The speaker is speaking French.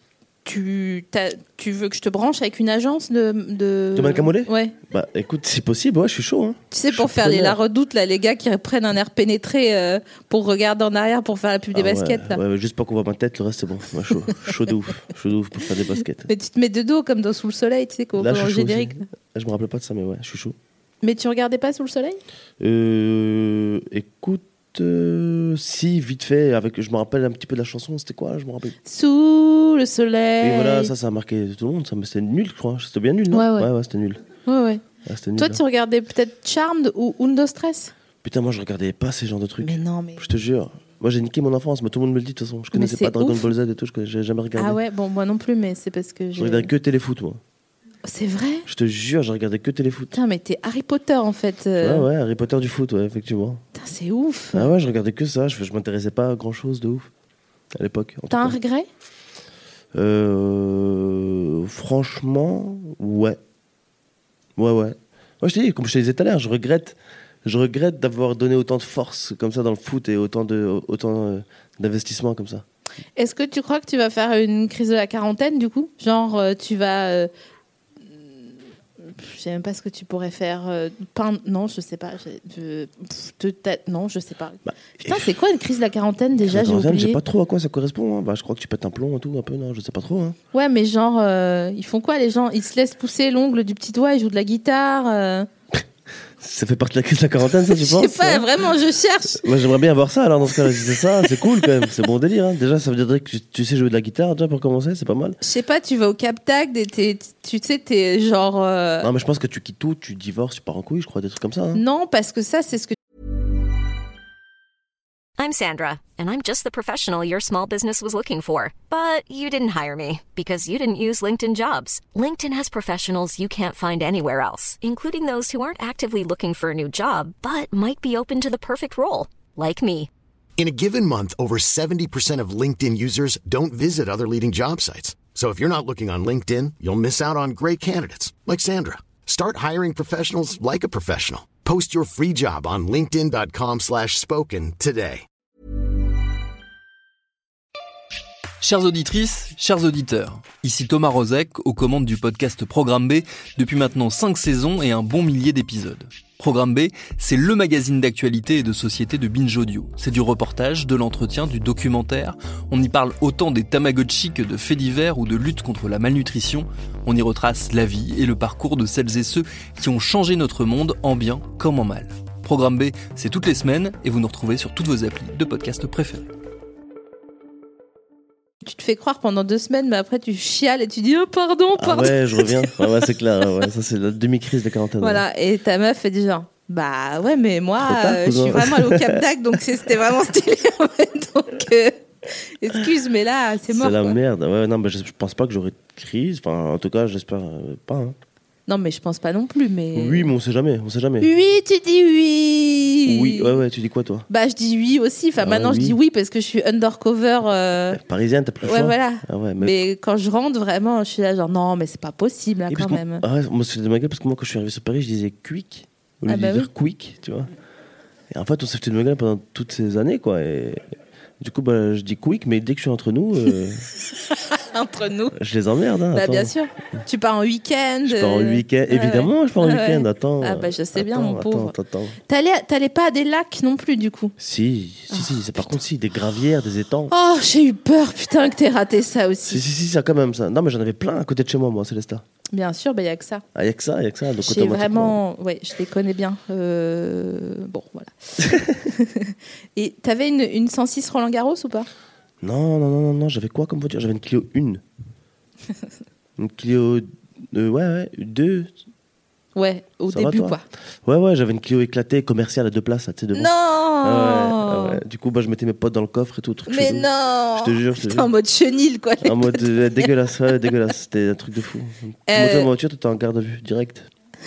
tu, t'as- tu veux que je te branche avec une agence de. De, De mannequin mollet Ouais. Bah écoute, c'est possible, ouais, je suis chaud. Hein. Tu sais, Je pour suis faire les, preneur. la redoute, là, les gars qui prennent un air pénétré euh, pour regarder en arrière pour faire la pub des Ah ouais, baskets, là. ouais, ouais, juste pas qu'on voit ma tête, le reste c'est bon. Ouais, chaud, chaud de ouf, chaud de ouf pour faire des baskets. Mais tu te mets de dos comme dans Sous le Soleil, tu sais, comme Là, dans le chaud aussi. Ah, générique. Je me rappelle pas de ça, mais ouais, je suis chaud. Mais tu regardais pas Sous le Soleil Euh, écoute, euh, si vite fait, avec, je me rappelle un petit peu de la chanson. C'était quoi là Je me rappelle. Sous le Soleil. Et voilà, ça, ça a marqué tout le monde. Ça, mais c'était nul, je crois. hein. C'était bien nul, non Euh, Ouais, ouais. c'était nul. Ouais, ouais. Ouais, c'était nul, Toi, hein. tu regardais peut-être Charmed ou Undo Stress Putain, moi, je regardais pas ces genres de trucs. Mais non, mais. Je te jure. Moi, j'ai niqué mon enfance, mais tout le monde me le dit de toute façon. Je Mais connaissais c'est pas Dragon ouf. Ball Z et tout, je connais- j'ai jamais regardé. Ah ouais, bon, moi non plus, mais c'est parce que Je j'ai. regardais que téléfoot, moi. C'est vrai Je te jure, j'ai regardé que téléfoot. Putain, mais t'es Harry Potter en fait. euh. Ouais, ouais, Harry Potter du foot, ouais, effectivement. Putain, c'est ouf. Ah ouais, je regardais que ça, je, je m'intéressais pas à grand chose de ouf. À l'époque. en tout T'as un cas. regret Euh, franchement, ouais. Ouais, ouais. Moi, je te dis, comme je te disais tout à l'heure, je regrette, je regrette d'avoir donné autant de force comme ça dans le foot et autant de, autant euh, d'investissement comme ça. Est-ce que tu crois que tu vas faire une crise de la quarantaine du coup Genre, euh, tu vas. euh, je sais même pas ce que tu pourrais faire. euh, peindre, non, je sais pas. je- de- pff, de tête, non, je sais pas. Bah, Putain, c'est quoi une crise de la quarantaine déjà J'ai Dans un, Je sais oublié. pas trop à quoi ça correspond. hein. Bah, je crois que tu pètes un plomb et tout, un peu, non, je sais pas trop. hein. Ouais, mais genre, euh, ils font quoi les gens Ils se laissent pousser l'ongle du petit doigt, ils jouent de la guitare. euh. Ça fait partie de la crise de la quarantaine, ça, je tu sais penses pas, vraiment, je cherche. Moi, j'aimerais bien voir ça, alors, dans ce cas-là, si c'est ça, c'est cool quand même, c'est bon délire. hein. Déjà, ça veut dire que tu, tu sais jouer de la guitare, déjà, pour commencer, c'est pas mal. Je sais pas, tu vas au Cap Tag, et t'es- tu sais, t'es genre. euh, Non, mais je pense que tu quittes tout, tu divorces, tu pars en couille, je crois, des trucs comme ça. hein. non, parce que ça, c'est ce que I'm Sandra, and I'm just the professional your small business was looking for. But you didn't hire me because you didn't use LinkedIn jobs. LinkedIn has professionals you can't find anywhere else, including those who aren't actively looking for a new job but might be open to the perfect role, like me. In a given month, over 70% of LinkedIn users don't visit other leading job sites. So if you're not looking on LinkedIn, you'll miss out on great candidates like Sandra. Start hiring professionals like a professional. Post your free job on linkedin.com/spoken slash spoken today. Chères auditrices, chers auditeurs, ici Thomas Rozek aux commandes du podcast Programme B depuis maintenant 5 saisons et un bon millier d'épisodes. Programme B, c'est le magazine d'actualité et de société de Binge Audio. C'est du reportage, de l'entretien, du documentaire. On y parle autant des Tamagotchi que de faits divers ou de lutte contre la malnutrition. On y retrace la vie et le parcours de celles et ceux qui ont changé notre monde en bien comme en mal. Programme B, c'est toutes les semaines et vous nous retrouvez sur toutes vos applis de podcast préférés. tu te fais croire pendant deux semaines, mais après tu chiales et tu dis oh, pardon, Ah pardon. ouais, je reviens. Ouais, ouais, c'est clair. ouais, ouais. Ça, c'est la demi-crise de la quarantaine. hein. ouais. Voilà, et ta meuf fait du genre. Bah ouais, mais moi, Trop tard, euh, je suis cousin. vraiment allée au Cap d'Ac, donc c'est- c'était vraiment stylé en fait. Donc, euh, excuse, mais là, c'est C'est mort. la quoi. merde. Ouais, non, mais je, je pense pas que j'aurai de crise. Enfin, en tout cas, j'espère euh, pas. hein. Non, mais je pense pas non plus, mais. Oui, mais on sait jamais. On sait jamais. Oui, tu dis oui. Oui, ouais, ouais, tu dis quoi, toi Bah, je dis oui aussi. Enfin, Ah, maintenant, je oui. dis oui parce que je suis undercover. euh, Parisienne, t'as plus le Ouais, choix. voilà. Ah ouais, mais... mais- quand je rentre, vraiment, je suis là, genre, non, mais c'est pas possible, là, Et parce quand que- même. Ah ouais, moi, c'est de ma gueule parce que moi, quand je suis arrivé sur Paris, je disais quick. Au lieu Ah bah de dire quick, tu vois. Et en fait, on s'est foutu de ma gueule pendant toutes ces années, quoi. Et du coup, bah, je dis quick, mais dès que je suis entre nous, euh, Entre nous. je les emmerde. Hein, Bah, attends. bien sûr. Tu pars en week-end. Je pars en euh, week-end. ouais, Évidemment, je pars en Ouais, week-end. ouais. Attends. Ah bah, je sais bien, Attends, mon pauvre. Attends, attends, attends. T'allais t'allais pas à des lacs non plus, du coup. Si, si, si, c'est par contre, si, des gravières, des étangs. Ah, Oh, j'ai eu peur, putain, que t'aies raté ça Si, aussi. si, si, ça quand même, ça. Non, mais j'en avais plein à côté de chez moi, moi, Célesta. Bien sûr, il bah, y a que ça. Ah, y a que ça, y a que ça. Donc, J'ai vraiment. Ouais, je les connais bien. Euh, Bon, voilà. Et t'avais une, une 106 Roland Garros ou pas Non, non, non, non, non, j'avais quoi comme voiture J'avais une Clio 1. une Clio. euh, ouais, ouais, 2. Ouais, au Ça va, début, toi quoi. Ouais, ouais, j'avais une Clio éclatée, commerciale à deux places, là, tu sais, devant. Non Ah ouais, ah ouais. Du coup, bah, je mettais mes potes dans le coffre et tout. Truc Mais chelou. non Je te jure, je te T'es jure. en mode chenille, quoi. les En mode euh, dégueulasse, ouais, dégueulasse, c'était un truc de fou. Euh, Monter en voiture, t'étais en garde à vue, direct.